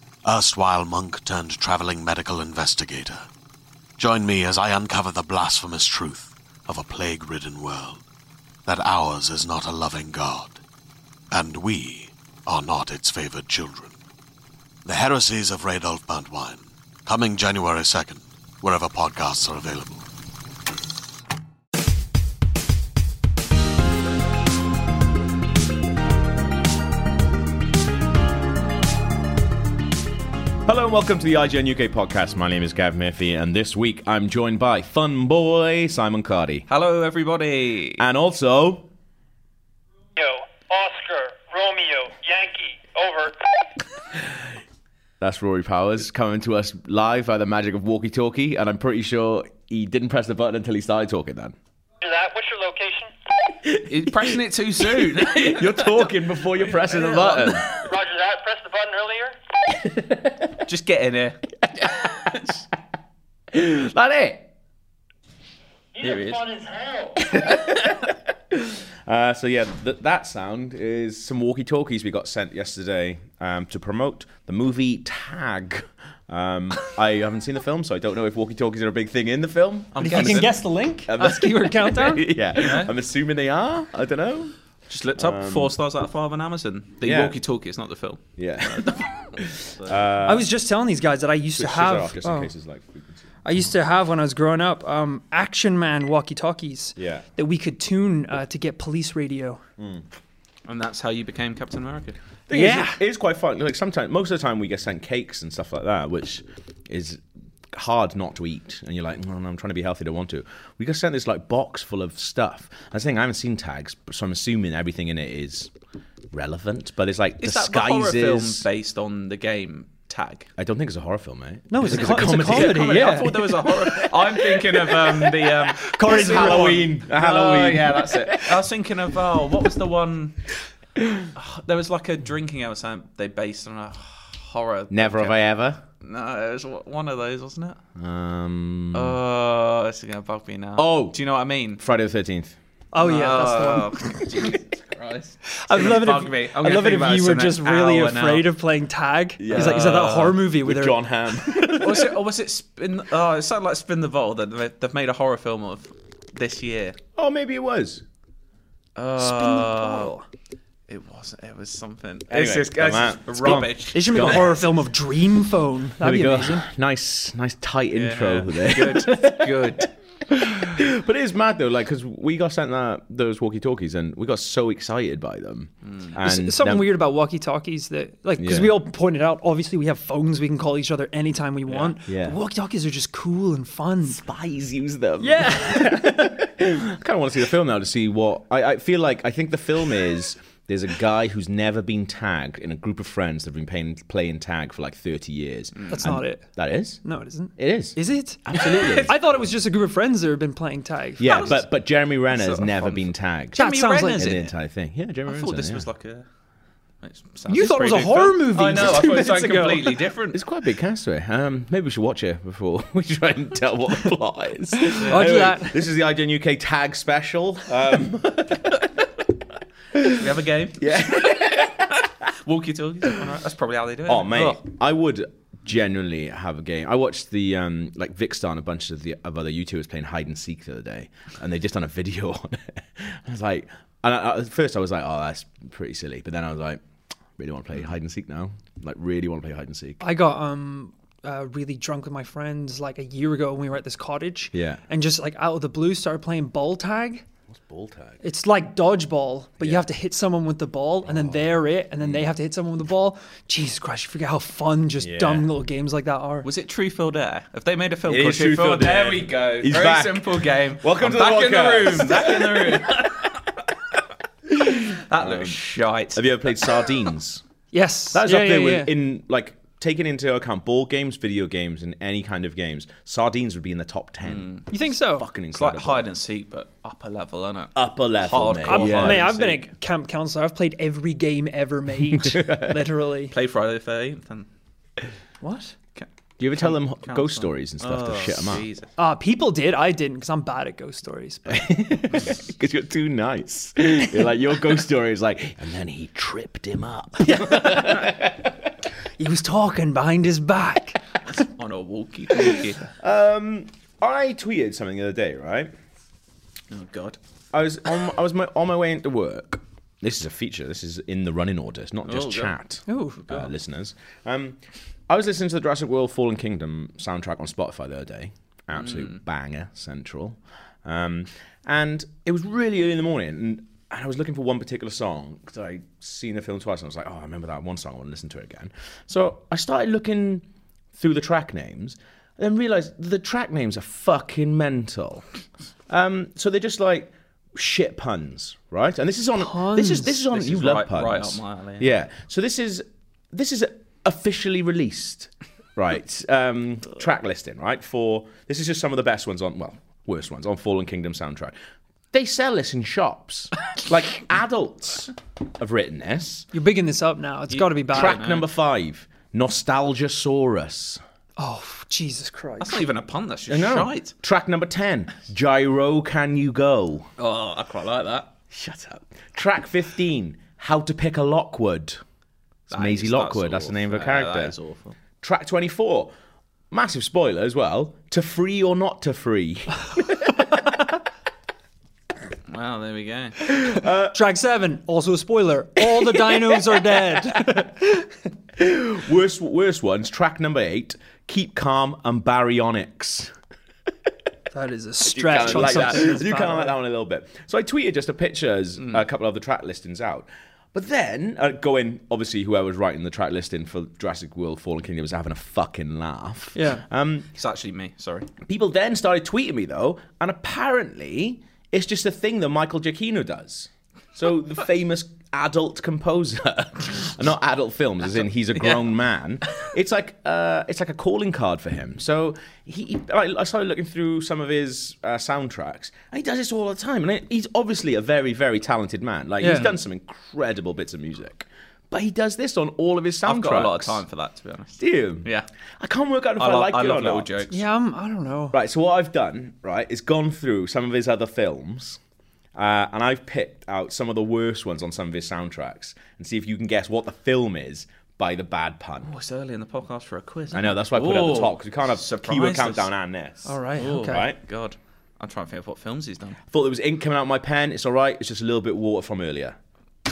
erstwhile monk turned traveling medical investigator. Join me as I uncover the blasphemous truth of a plague ridden world that ours is not a loving God, and we are not its favored children. The heresies of Radolf Burntwine, coming January 2nd, wherever podcasts are available. Hello and welcome to the IGN UK podcast. My name is Gav Murphy, and this week I'm joined by fun boy Simon Cardy. Hello, everybody. And also, Romeo, Oscar, Romeo, Yankee, over. that's Rory Powers coming to us live by the magic of walkie talkie, and I'm pretty sure he didn't press the button until he started talking then. Do that. What's your location? You're pressing it too soon. You're talking before you're pressing the button. Roger that. Press the button earlier. Just get in here. that it. You he are is. fun as hell. Uh, so yeah, th- that sound is some walkie talkies we got sent yesterday um, to promote the movie Tag. Um, I haven't seen the film, so I don't know if walkie talkies are a big thing in the film. I'm If you can guessing. guess the link, I'm the keyword countdown. yeah. I'm assuming they are. I don't know. Just looked up four stars out of five on Amazon. The Um, yeah. walkie talkie, it's not the film. Yeah. I was just telling these guys that I used to have. just in oh, case it's like frequency. I used to have when I was growing up um, Action Man walkie talkies Yeah. that we could tune uh, to get police radio. And that's how you became Captain America. Thing is, Yeah. it is quite fun. Like sometimes, most of the time, we get sent cakes and stuff like that, which is hard not to eat. And you're like, "Mm, I'm trying to be healthy, don't want to. We got sent this like box full of stuff. I was saying I haven't seen tags, but- so I'm assuming everything in it is relevant. But it's like Is that the horror film disguises. based on the game Tag? I don't think it's a horror film, mate. No, I it's a think co- it's a comedy. Yeah. I Yeah. thought there was a horror. I'm thinking of um, the. Um, Corey's Halloween. Oh, Halloween. yeah, that's it. I was thinking of, oh, what was the one? There was like a drinking hour sound they based on a horror. Never have I ever. No, it was one of those, wasn't it? Um, Oh, this is gonna bug me now. Oh. do you know what I mean? Friday the Thirteenth. Oh yeah, that's the one. Oh, Jesus Christ. I love it. bug If, me. I'm I gonna love it think about if you this were in an just really hour now. afraid of playing tag. Is that, is that that horror movie with, John Hamm. Or was it? Or was it spin? Oh, it sounded like Spin the Bottle. That they- they've made a horror film of this year. oh, maybe it was. Oh, it wasn't. It was something. Anyway, it's just, come it's just on. Come on. rubbish. They should make a horror film of Dream Phone. There That'd we be go. amazing. Nice, nice tight Yeah. intro there. Good, good. But it is mad though, like because we got sent that those walkie talkies and we got so excited by them. And There's something now- weird about walkie-talkies that, like, because Yeah. we all pointed out, obviously we have phones, we can call each other anytime we want. Yeah. But walkie-talkies are just cool and fun. Spies use them. Yeah. I kind of want to see the film now to see what I, I feel like. I think the film is there's a guy who's never been tagged in a group of friends that've been playing, playing tag for like 30 years. That's And not it. That is. No, it isn't. It is. Is it? Absolutely. I thought it was just a group of friends that have been playing tag. yeah, but but Jeremy Renner Sort has of never fun. been tagged That Jimmy sounds Renner's in like in the it? entire thing. Yeah, Jeremy I Renner. thought this yeah. was like a. it sounds- You it's thought it was pretty a big horror film. movie I know. I two thought it was minutes something ago. completely different. It's quite a big castaway. Um, maybe we should watch it before we try and tell what the plot is. Roger that. This is the IGN UK tag special. Um, We have a game. Yeah. Walkie talkies. That's probably how they do it. oh mate, Oh. I would genuinely have a game. I watched the um, like Vicstar and a bunch of the of other YouTubers playing hide and seek the other day, and they just done a video on it. I was like, and I, I- at first I was like, oh, that's pretty silly, but then I was like, really want to play hide and seek now. Like, really want to play hide and seek. I got um uh, really drunk with my friends like a year ago when we were at this cottage. Yeah. And just like out of the blue started playing ball tag. Ball tag. It's like dodgeball, but you have to hit someone with the ball and then Oh. they're it and Mm. then they have to hit someone with the ball. Jesus Christ, you forget how fun just dumb little games like that are. Was it Truth or Dare? Have they made a film It called is Truth Truth or or Dare. Dare? we go. He's Very back. simple game. Welcome I'm to the back in podcast. the room. Back in the room. that looks shite. Um, Have you ever played sardines? Yes. That is yeah, up yeah, there with yeah. in like taking into account board games, video games, and any kind of games. Sardines would be in the top ten. You think so? Fucking It's Hmm. like incredible. hide and seek, but upper level, isn't it? upper level. Hardcore. I've, Mate. Yeah. mate, I've been Sick. at camp counselor. I've played every game ever made, literally. Play Friday the Thirteenth and What? Ca- Do you ever tell them ho- Count ghost on. stories and stuff Oh, to shit them up? Jesus. Uh, people did. I didn't because I'm bad at ghost stories. But Because you're too nice. You're like your ghost story is like, and then he tripped him up. he was talking behind his back. On a walkie-talkie. I tweeted something the other day, right? oh God. I was on, I was my, on my way into work. This is a feature. This is in the running order. It's not just Oh, God. chat, Ooh. uh, listeners. Um, I was listening to the Jurassic World Fallen Kingdom soundtrack on Spotify the other day. Absolute Mm. banger, central. Um, and it was really early in the morning, and, and I was looking for one particular song because I'd seen the film twice, and I was like, oh, I remember that one song. I want to listen to it again. So I started looking through the track names, and then realised the track names are fucking mental. Um, so they're just like shit puns, right? And this is on this is this is on This you is love right- puns, right up my alley, Yeah. So this is this is officially released, right? um, track listing, right? For this is just some of the best ones on well worst ones on Fallen Kingdom soundtrack. They sell this in shops. like adults have written this. You're bigging this up now. It's got to be bad. Track number five, Nostalgiasaurus. Oh Jesus Christ! That's not even a pun. That's just No. shite. Track number ten, Gyro Can You Go? Oh, I quite like that. Shut up. Track 15, How to Pick a Lockwood. It's That Maisie is- Lockwood, that's, the awful. name of Yeah, a character. uh, That is awful. Track 24, massive spoiler as well, To Free or Not to Free. Wow, there we go. Track seven, also a spoiler. All the dinos are dead. worst, worst ones, track number 8, Keep Calm and Baryonyx. That is a Kinda stretch on like that. something. that's You bad. kind of like that one a little bit. So I tweeted just a pictures, a couple of the track listings out. But then, uh, going, obviously, whoever was writing the track listing for Jurassic World Fallen Kingdom was having a fucking laugh. Yeah. Um, It's actually me. Sorry. People then started tweeting me though, and apparently it's just a thing that Michael Giacchino does. So the famous adult composer, not adult films, as in he's a grown man. It's like uh, it's like a calling card for him. So he, he- I I started looking through some of his uh, soundtracks, and he does this all the time. And he's obviously a very very talented man. Like he's Yeah. done some incredible bits of music, but he does this on all of his soundtracks. I've got a lot of time for that, to be honest. Do you? Yeah. I can't work out if I, I, lo- like I it love or little not. jokes. Yeah, I'm, I don't know. Right, so what I've done, right, is gone through some of his other films, uh, and I've picked out some of the worst ones on some of his soundtracks, and see if you can guess what the film is by the bad pun. Oh, it's early in the podcast for a quiz. I know that's why I put it at Ooh, the top because we can't have surprise keyword us. countdown and this. All right. Ooh, okay. right. Oh, God, I'm trying to think of what films he's done. Thought there was ink coming out of my pen. It's all right. It's just a little bit water from earlier.